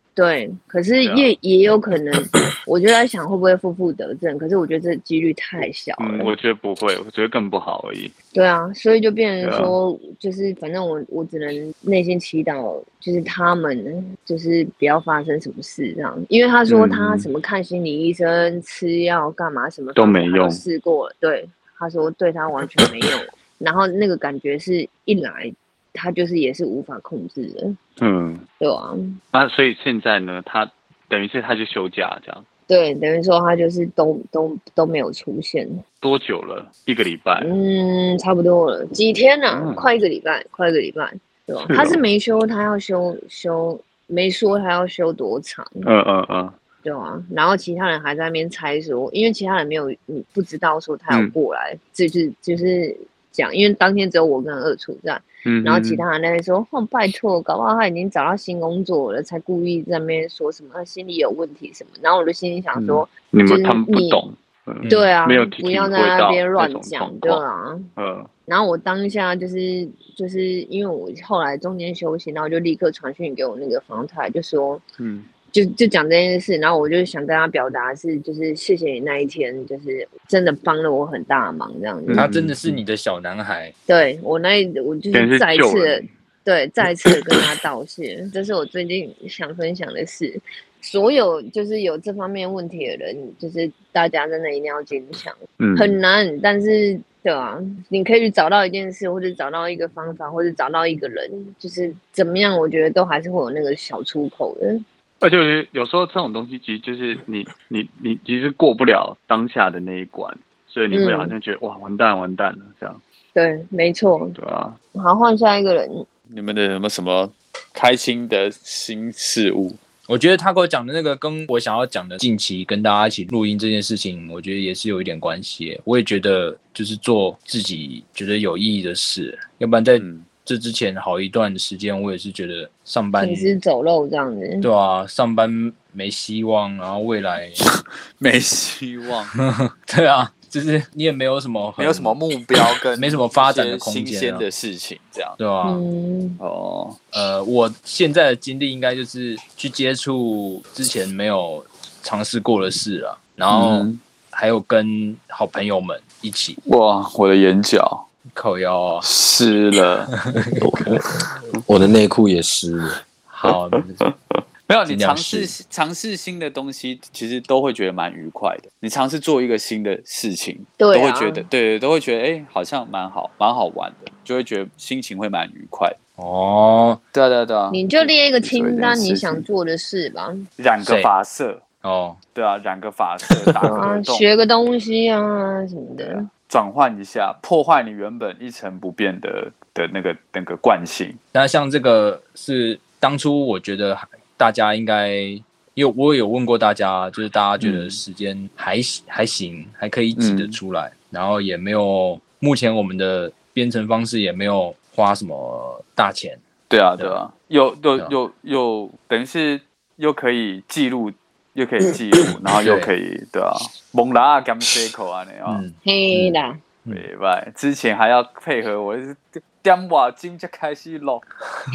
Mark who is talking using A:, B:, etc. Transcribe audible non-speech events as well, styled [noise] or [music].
A: 对，可是
B: 对啊
A: 也、也有可能，我就在想会不会负负得正，可是我觉得这几率太小了。
B: 嗯，我觉得不会，我觉得更不好而已。
A: 对啊，所以就变成
B: 对啊
A: 说，就是反正我我只能内心祈祷，就是他们就是不要发生什么事这样。因为他说他
B: 嗯
A: 什么看心理医生、吃药干嘛什么
B: 都
A: 方式
B: 没
A: 他
B: 用
A: 试过了。对，他说对他完全没用。然后那个感觉是一来，他就是也是无法控制的，
B: 嗯，
A: 对啊，
B: 那所以现在呢，他等于是他就休假这样，
A: 对，等于说他就是都都都没有出现，
B: 多久了？一个礼拜。
A: 嗯，差不多了，几天了、
B: 哎嗯
A: 快一个礼拜，快一个礼拜，对吧？
B: 是
A: 他
B: 哦
A: 是没休，他要休休，没说他要休多长，
B: 嗯嗯嗯
A: 对啊。然后其他人还在那边猜说，因为其他人没有，嗯不知道说他有
B: 嗯
A: 过来，就是就是讲，因为当天只有我跟二处在，
B: 嗯，
A: 然后其他人在那边说，哦，拜托，搞不好他已经找到新工作了，才故意在那边说什么他心里有问题什么。然后我就心里想说，
B: 你
A: 就
B: 们
A: 是
B: 他们不
A: 你
B: 懂，嗯
A: 对啊，
B: 没有体
A: 不要
B: 体
A: 在
B: 会
A: 那
B: 到
A: 边
B: 那
A: 乱
B: 种
A: 讲
B: 状，
A: 对
B: 况
A: 啊。
B: 嗯
A: 然后我当下就是就是因为我后来中间休息，然后我就立刻传讯给我那个房太，就说
B: 嗯
A: 就就讲这件事，然后我就想跟他表达是就是谢谢你那一天，就是真的帮了我很大的忙这样子。
C: 他嗯真的是
A: 嗯
C: 你的小男孩，
A: 对我那一我就
B: 嗯等于
A: 是
B: 是
A: 再一
B: 救
A: 次地
B: 人
A: 对再一次地跟他道谢，这是我最近想分享的事。所有就是有这方面问题的人，就是大家真的一定要坚强。
B: 嗯，
A: 很难，但是对啊，你可以去找到一件事，或者找到一个方法，或者找到一个人，就是怎么样，我觉得都还是会有那个小出口的。
B: 而且我觉得有时候这种东西，其实就是你你你其实过不了当下的那一关，所以你会
A: 嗯
B: 好像觉得、哇完蛋完蛋了这样，
A: 对，没错。
B: 对啊。
A: 好，换下一个人。
B: 你们的什么什么开心的新事 [laughs] 物？
C: 我觉得他跟我讲的那个，跟我想要讲的近期跟大家一起录音这件事情，我觉得也是有一点关系耶。我也觉得就是做自己觉得有意义的事，要不然在
B: 嗯
C: 这之前好一段时间，我也是觉得上班
A: 行尸走肉这样子，
C: 对啊，上班没希望，然后未来 [laughs]
B: 没希望，
C: 对啊，就是你也没有什么很
B: 没有什么目标跟
C: 没什么发展的空间
B: 新
C: 啊
B: 鲜的事情这样。
C: 对啊，
A: 嗯
B: 哦，
C: 呃，我现在的经历应该就是去接触之前没有尝试过的事了，然后
B: 嗯
C: 还有跟好朋友们一起
B: 哇，我的眼角
C: 靠腰
A: [laughs]
C: 啊，
B: 湿了。
D: 我的内裤也湿了，
C: 好，
B: 没有，你
C: 尽量
B: 尝试
C: 试
B: 尝试新的东西，其实都会觉得蛮愉快的。你尝试做一个新的事情，
A: 对
B: 都会
A: 啊
B: 觉得，对对，都会觉得，哎、好像蛮好，蛮好玩的，就会觉得心情会蛮愉快的。
C: 哦
B: 对啊对啊对啊，
A: 你就列一个清
C: 嗯
A: 单，
B: 做一
A: 你
B: 件事情
A: 想做的事吧。
B: 染个
C: 谁
B: 发色，
C: 哦，
B: 对啊，染个发色，打个
A: 啊，
B: 洞，
A: 学个东西啊什么的。
B: 转换一下，破坏你原本一成不变的的那个那个惯性。
C: 那像这个是当初我觉得大家应该因为我有问过大家，就是大家觉得时间还行、还行，还可以挤得出
A: 嗯
C: 来，然后也没有目前我们的编程方式也没有花什么大钱，
B: 对啊，对啊，又又
C: 对啊
B: 又又等于是又可以记录，又可以记录，然后又可以对啊，蒙拉甘塞口啊那样，
C: 嗯，
A: 嘿
C: [laughs]
A: 啦，
C: 嗯
B: 明白？之前还要配合我，点瓦金才开始录，